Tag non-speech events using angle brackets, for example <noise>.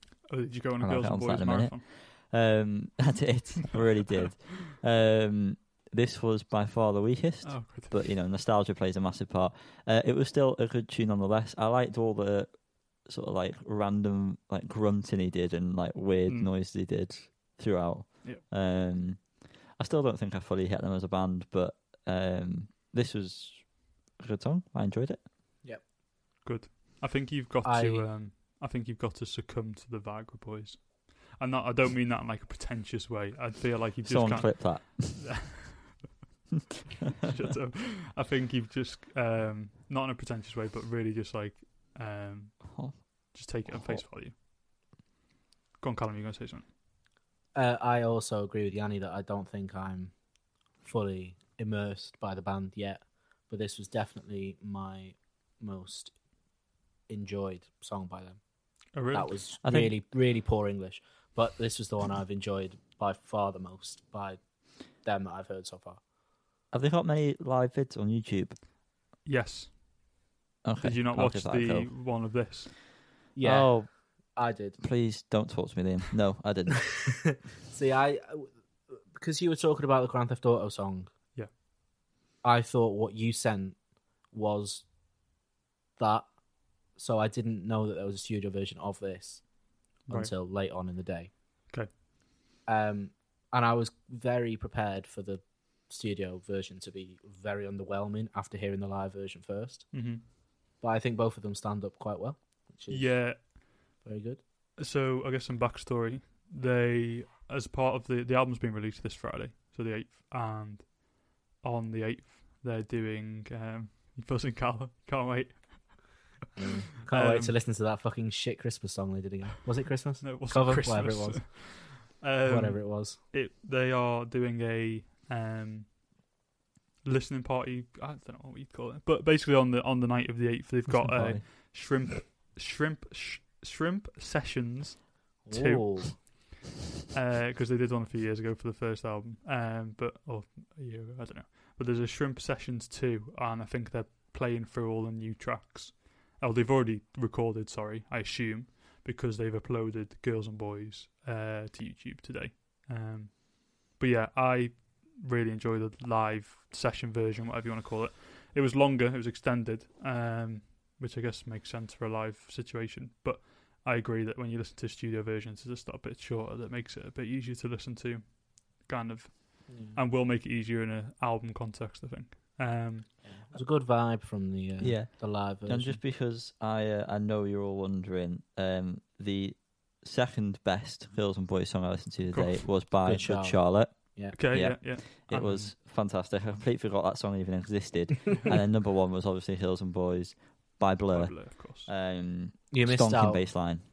Oh, did you go on a I'll girls get and onto that <laughs> boys in a minute. <laughs> marathon? um, I did. I really did. Um, This was by far the weakest, Oh, good. but you know, nostalgia plays a massive part. Uh, it was still a good tune nonetheless. I liked all the sort of like random like grunting he did and like weird Mm. noises he did throughout. Yep. Um, I still don't think I fully hit them as a band, but um, this was a good song. I enjoyed it. I think you've got I- to. Um, I think you've got to succumb to the Viagra boys, and that I don't mean that in like a pretentious way. I feel like you just Someone can't. clip <laughs> that. Shut up. I think you've just um, not in a pretentious way, but really just like um, Oh. just take it at face value. Go on, Callum. You're gonna say something. Uh, I also agree with Yanni that I don't think I'm fully immersed by the band yet, but this was definitely my most enjoyed song by them. Oh, really? That was I think- really, really poor English, but this was the one I've enjoyed by far the most by them that I've heard so far. Have they got many live vids on YouTube? yes. Okay. Did you not I'll watch give that a the go. one of this? Yeah, Oh, I did. please don't talk to me, Liam. No, I didn't. See, I because you were talking about the Grand Theft Auto song. Yeah. I thought what you sent was that, so I didn't know that there was a studio version of this Right. until late on in the day. Okay. Um, and I was very prepared for the studio version to be very underwhelming after hearing the live version first. Mm-hmm. But I think both of them stand up quite well, which is Yeah. very good. So I guess some backstory. They, as part of the the album's been released this Friday, so the eighth, and on the eighth they're doing. Um, <laughs> you buzzing, Callum. Can't wait. Can't wait to Um, listen to that fucking shit Christmas song they did again. Was it Christmas? No, it wasn't Cover, Christmas. whatever it was. <laughs> um, whatever it was. it they are doing a um listening party i don't know what you'd call it but basically on the on the night of the 8th they've <laughs> got a Probably. shrimp shrimp sh- shrimp sessions two. Ooh. because Uh, they did one a few years ago for the first album um but or a year ago i don't know but there's a shrimp sessions 2 and i think they're playing through all the new tracks oh they've already recorded sorry i assume because they've uploaded girls and boys uh to youtube today um but yeah i really enjoy the live session version whatever you want to call it it was longer it was extended um which i guess makes sense for a live situation but i agree that when you listen to studio versions it's just a bit shorter that makes it a bit easier to listen to kind of Um, Yeah. and will make it easier in an album context i think um It was a good vibe from the uh, <laughs> Yeah. the live version. And just because I uh, I know you're all wondering, um, the second best girls and boys song I listened to Cool. today was by Good Good shout. Charlotte. okay Yeah. yeah yeah, It Um, was fantastic. I completely forgot that song even <laughs> existed. <laughs> and then number one was obviously Hills and Boys by Blur. Blur, of course Uh, Um, you missed stonking out. bassline.